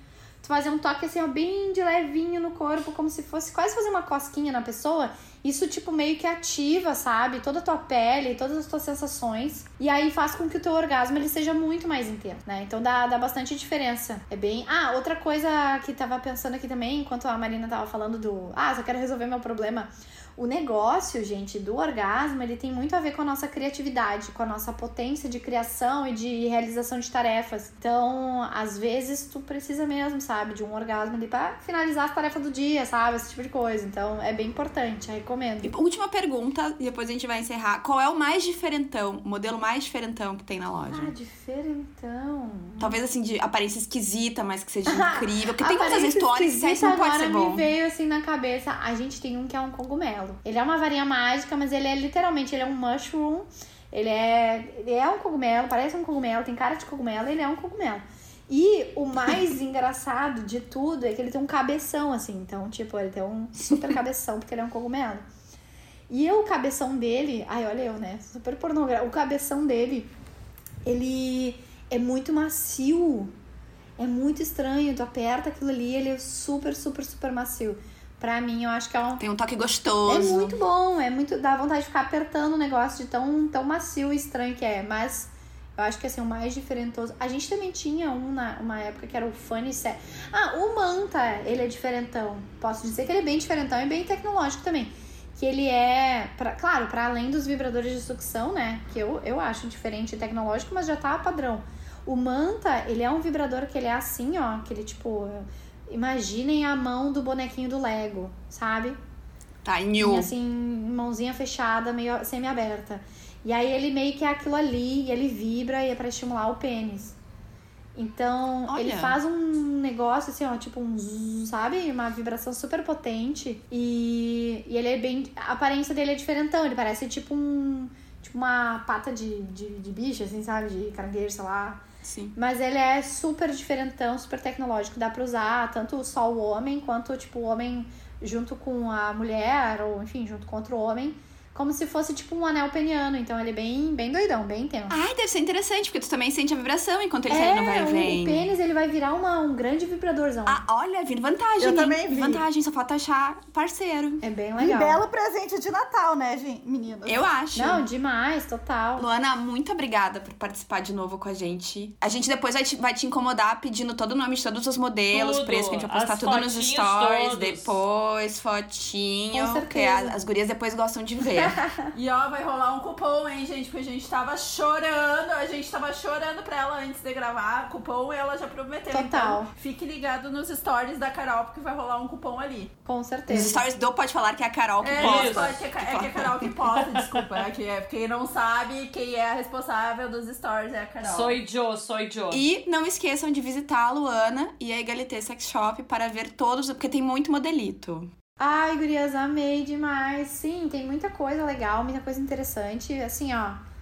tu fazer um toque assim, ó, bem de levinho no corpo, como se fosse quase fazer uma cosquinha na pessoa. Isso, tipo, meio que ativa, sabe? Toda a tua pele, todas as tuas sensações. E aí faz com que o teu orgasmo ele seja muito mais intenso, né? Então dá, dá bastante diferença. É bem. Ah, outra coisa que tava pensando aqui também, enquanto a Marina tava falando do. Ah, só quero resolver meu problema. O negócio, gente, do orgasmo, ele tem muito a ver com a nossa criatividade, com a nossa potência de criação e de realização de tarefas. Então, às vezes, tu precisa mesmo, sabe, de um orgasmo ali pra finalizar as tarefas do dia, sabe? Esse tipo de coisa. Então, é bem importante, recomendo. E última pergunta, e depois a gente vai encerrar. Qual é o mais diferentão, o modelo mais diferentão que tem na loja? Ah, diferentão. Talvez assim, de aparência esquisita, mas que seja incrível. Porque tem muitas histórias que não pode agora ser bom. me veio assim na cabeça. A gente tem um que é um cogumelo. Ele é uma varinha mágica, mas ele é literalmente, ele é um mushroom. Ele é, ele é um cogumelo, parece um cogumelo, tem cara de cogumelo, ele é um cogumelo. E o mais engraçado de tudo é que ele tem um cabeção, assim. Então, tipo, ele tem um super cabeção, porque ele é um cogumelo. E o cabeção dele, ai, olha eu, né? Super pornográfico. O cabeção dele, ele é muito macio. É muito estranho. Tu aperta aquilo ali, ele é super, super, super macio. Pra mim, eu acho que é um. Tem um toque É gostoso. muito bom, é muito. dá vontade de ficar apertando o negócio de tão, tão macio e estranho que é. Mas eu acho que assim, o mais diferentoso. A gente também tinha um na uma época que era o Funny Set. Ah, o Manta, ele é diferentão. Posso dizer que ele é bem diferentão e bem tecnológico também. Que ele é, pra, claro, para além dos vibradores de sucção, né? Que eu, eu acho diferente e tecnológico, mas já tá padrão. O Manta, ele é um vibrador que ele é assim, ó, que ele tipo. Imaginem a mão do bonequinho do Lego, sabe? Tá, E new. assim, mãozinha fechada, meio semi-aberta. E aí ele meio que é aquilo ali, e ele vibra e é pra estimular o pênis. Então, Olha. ele faz um negócio assim, ó, tipo um zzz, sabe? Uma vibração super potente. E, e ele é bem. A aparência dele é diferentão, ele parece tipo um. Tipo uma pata de, de, de bicho, assim, sabe? De caranguejo, sei lá. Sim. Mas ele é super diferentão, super tecnológico. Dá pra usar tanto só o homem, quanto, tipo, o homem junto com a mulher, ou enfim, junto com outro homem. Como se fosse, tipo, um anel peniano. Então ele é bem, bem doidão, bem intenso. Ai, deve ser interessante, porque tu também sente a vibração enquanto ele tá é, indo vai e o- vem. o pênis ele vai virar uma, um grande vibradorzão. Ah, olha, vindo vantagem. Eu hein? também vi. Vantagem, só falta achar parceiro. É bem legal. belo presente de Natal, né, gente, meninas? Eu acho. Não, demais, total. Luana, muito obrigada por participar de novo com a gente. A gente depois vai te, vai te incomodar pedindo todo o nome de todos os modelos, Tudo. preço, que a gente vai postar As tudo nos stories todos. depois, fotinho. Com Porque certeza. as, as gurias depois gostam de ver. E ó, vai rolar um cupom, hein, gente? Porque a gente tava chorando, a gente tava chorando pra ela antes de gravar cupom e ela já prometeu. Total. Então, fique ligado nos stories da Carol, porque vai rolar um cupom ali. Com certeza. stories do Pode Falar que é a Carol que É, posta. isso, é que, é que é a Carol que posta, desculpa. É que é, quem não sabe, quem é a responsável dos stories é a Carol. Sou Joe, sou Joe. E não esqueçam de visitar a Luana e a Egalité Sex Shop para ver todos, porque tem muito modelito. Ai, gurias, amei demais. Sim, tem muita coisa legal, muita coisa interessante. Assim, ó,